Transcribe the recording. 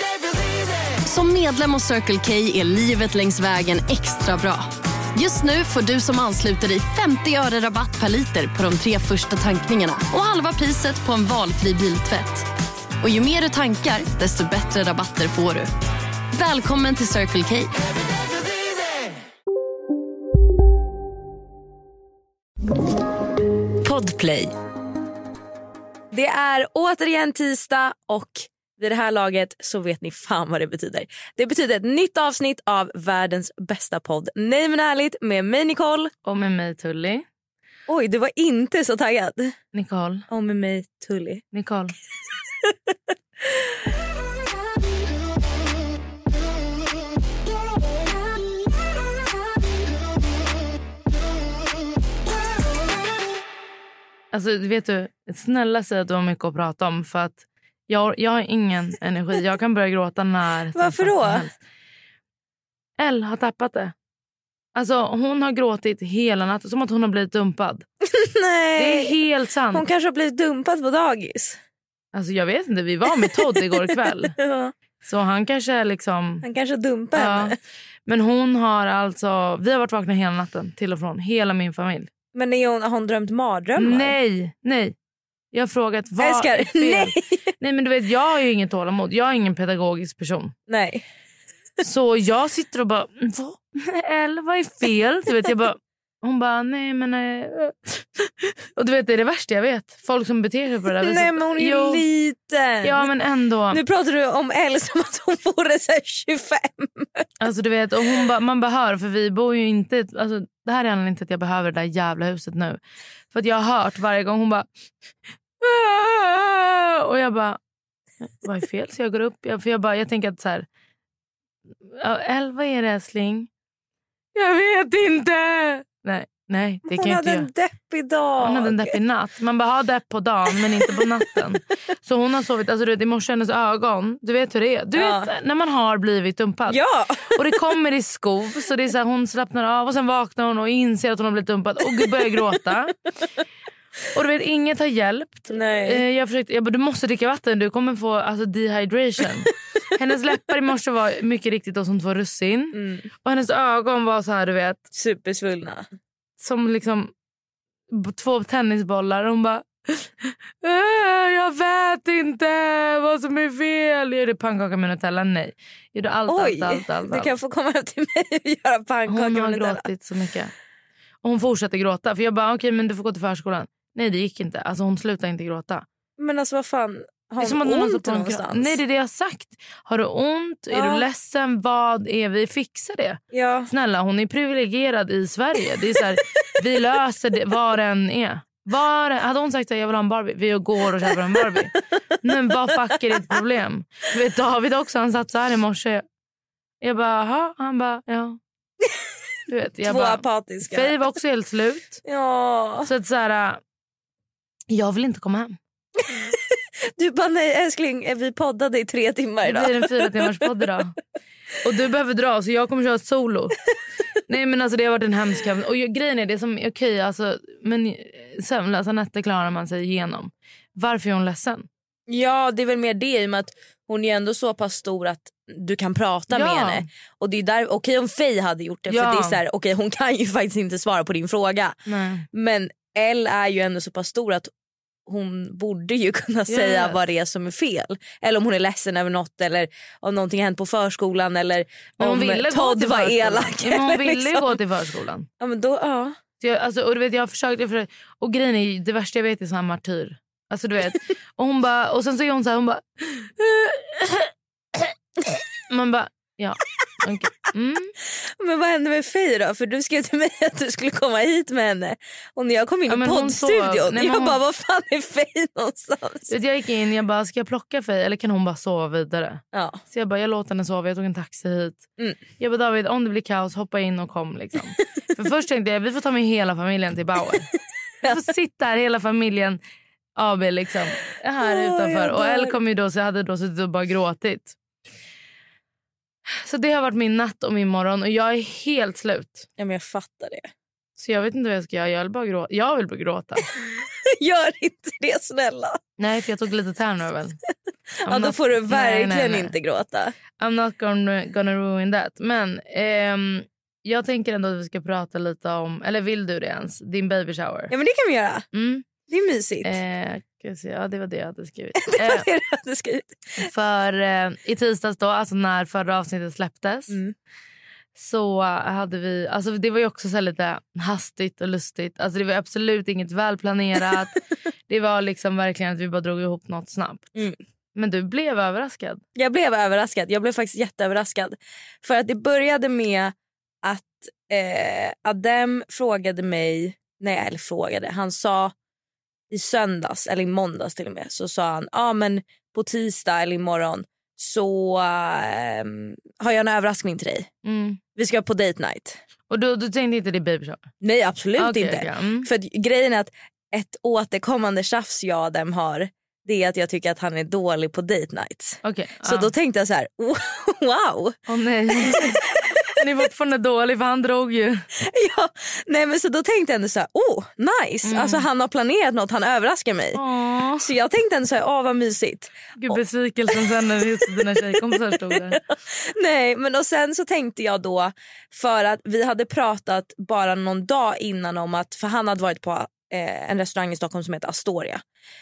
Som medlem hos Circle K är livet längs vägen extra bra. Just nu får du som ansluter dig 50 öre rabatt per liter på de tre första tankningarna och halva priset på en valfri biltvätt. Och ju mer du tankar, desto bättre rabatter får du. Välkommen till Circle K. Podplay. Det är återigen tisdag och vid det här laget så vet ni fan vad det betyder. Det betyder ett nytt avsnitt av världens bästa podd. Nej men ärligt med mig Nicole. Och med mig Tully. Oj du var inte så taggad. Nicole. Och med mig Tully. Nicole. Alltså vet du, snälla säg att du har mycket att prata om för att jag, jag har ingen energi. Jag kan börja gråta när som Varför då? som helst. Elle har tappat det. Alltså hon har gråtit hela natten som att hon har blivit dumpad. Det är Nej. helt sant. Hon kanske har blivit dumpad på dagis. Alltså jag vet inte, vi var med Todd igår kväll. Ja, Så han kanske är liksom... Han kanske dumpar Ja. henne. Men hon har alltså... Vi har varit vakna hela natten till och från. Hela min familj. Men är hon, har hon drömt mardrömmar? Nej, nej. Jag har frågat vad Älskar. är fel? Nej. nej men du vet jag har ju inget tålamod. Jag är ingen pedagogisk person. Nej. Så jag sitter och bara, "Mm, vad? Eller vad är fel? Du vet, jag bara, hon bara, nej men... eh, eh." Och du vet det är det värsta jag vet. Folk som beter sig på det där Nej men hon är ju liten. Ja men ändå. Nu pratar du om Elle som att hon vore så här 25. Alltså du vet, och hon ba, man behöver, för vi bor ju inte... Alltså, det här är anledningen till att jag behöver det där jävla huset nu. För att jag har hört varje gång hon bara... "Aah!" Och jag bara... Vad är fel? Så jag går upp. Jag, för jag, bara, jag tänker att så här... "Ja, Elle, vad är det älskling? Jag vet inte! Nej, nej det kan Hon jag hade inte göra. en deppig dag. Hon hade en deppig natt. Man bara har depp på dagen men inte på natten. Så hon har sovit, alltså du vet i morse hennes ögon, du vet hur det är. Du Ja. vet när man har blivit dumpad. Ja. Och det kommer i skov så det är så här, hon slappnar av och sen vaknar hon och inser att hon har blivit dumpad och börjar gråta. Och du vet inget har hjälpt. Eh, Nej. Jag, försökte, jag bara du måste dricka vatten du kommer få alltså, dehydration. Hennes läppar i morse var mycket riktigt då som två russin. Mm. Och hennes ögon var så här du vet Supersvullna. som liksom b- två tennisbollar. Hon bara... "Äh, Jag vet inte vad som är fel. Jag gjorde pannkaka med Nutella. Nej. Jag gjorde allt, Oj, allt, allt. allt, du allt. kan få komma hem till mig och göra pannkakor. Hon med har Nutella. gråtit så mycket. Och hon fortsatte gråta. För Jag bara, okej men du får gå till förskolan. Nej det gick inte. Alltså hon slutade inte gråta. Men alltså vad fan, har Det är hon som att någon har satt ont på en kran- någonstans? Nej det är det jag har sagt. Har du ont? Är Ja. du ledsen? Vad är vi? Fixa det. Ja. Snälla, hon är privilegierad i Sverige. Det är så här, vi löser det var den är. Var, hade hon sagt att jag vill ha en Barbie, vi går och köper en Barbie. Men vad fuck är ditt problem? Du vet David också, han satt så här i morse. Jag bara, aha. Han bara, ja. Du vet, jag Två bara, apatiska. Faye var också helt slut. Ja. Så att så här, äh, jag vill inte komma hem. Du bara nej älskling vi poddade i tre timmar Det idag. blir en fyra timmars podd idag. Och du behöver dra så jag kommer köra ett solo. Nej men alltså det har varit en hemsk hem- Och ju- grejen är det som, okej alltså men eh, sömnlösa nätter klarar man sig igenom. Varför är hon ledsen? Ja det är väl mer det i och med att hon är ändå så pass stor att du kan prata Ja. med henne. Och det är där, okej om Faye hade gjort det Ja. för det är så här, okej, hon kan ju faktiskt inte svara på din fråga. Nej. Men Elle är ju ändå så pass stor att hon borde ju kunna säga vad det är som är fel. Eller om hon är ledsen över något eller om någonting har hänt på förskolan eller Men hon om ville gå Todd till var förskolan. elak. Ja, men hon eller ville ju liksom. gå till förskolan. ja, men då, ja. Så jag, alltså, och du vet, jag har försökt, jag försökt, och grejen är ju- det värsta jag vet är sån här martyr. Alltså du vet. Och hon bara, och sen så är hon så här, hon bara... Man bara, ja. okej. Mm. Men vad hände med Faye då? För du skrev till mig att du skulle komma hit med henne. Och när jag kom in Ja, i men hon sov. poddstudion, Nej, men jag hon- bara, vad fan är Faye någonstans? Du vet, Jag gick in jag bara, ska jag plocka Faye eller kan hon bara sova vidare? Ja. Så jag bara, jag låter henne sova. Jag tog en taxi hit. Mm. Jag bara, David, om det blir kaos, hoppa in och kom. Liksom. För först tänkte jag, vi får ta med hela familjen till Bauer. Vi får sitta här, hela familjen AB, liksom, här Åh, utanför. jag Och dör. Elle kom ju då, så jag hade då suttit och bara gråtit. Så det har varit min natt och min morgon och jag är helt slut. ja, men jag fattar det. Så jag vet inte vad jag ska göra. Jag vill bara grå- jag vill bara gråta. Gör inte det snälla. Nej, för jag tog lite Ternovel. Ja, då får du verkligen nej, nej. inte gråta. I'm not gonna, gonna ruin that. Men ehm, jag tänker ändå att vi ska prata lite om, eller vill du det ens? Din baby shower. Ja men det kan vi göra. Mm. Det är mysigt. Eh, ska vi se. ja, det var det jag hade skrivit. det var Eh, det du hade skrivit. för eh, i tisdags då, alltså när förra avsnittet släpptes. Mm. Så hade vi, alltså det var ju också så här lite hastigt och lustigt. Alltså det var absolut inget välplanerat. det var liksom verkligen att vi bara drog ihop något snabbt. Mm. Men du blev överraskad. Jag blev överraskad. Jag blev faktiskt jätteöverraskad. För att det började med att eh, Adem frågade mig, nej eller frågade, han sa i söndags eller i måndags till och med så sa han, ja ah, men på tisdag eller imorgon så ehm, har jag en överraskning till dig. Mm. Vi ska på date night. Och du, du tänkte inte det är baby shower? Nej absolut Okej, inte. okej, mm. För att grejen är att ett återkommande tjafs jag och Adam har det är att jag tycker att han är dålig på date nights. Okej, Så ja. då tänkte jag så här, wow! Åh nej. Han är fortfarande dålig för han drog ju. Ja, nej men så då tänkte jag ändå så här, oh nice! Alltså han har planerat något, han överraskar mig. Åh, Så jag tänkte ändå så här, åh vad mysigt. gud besvikelsen sen när just dina tjejkompisar stod där. Nej men och sen så tänkte jag då, för att vi hade pratat bara någon dag innan om att, för han hade varit på eh, en restaurang i Stockholm som heter Astoria.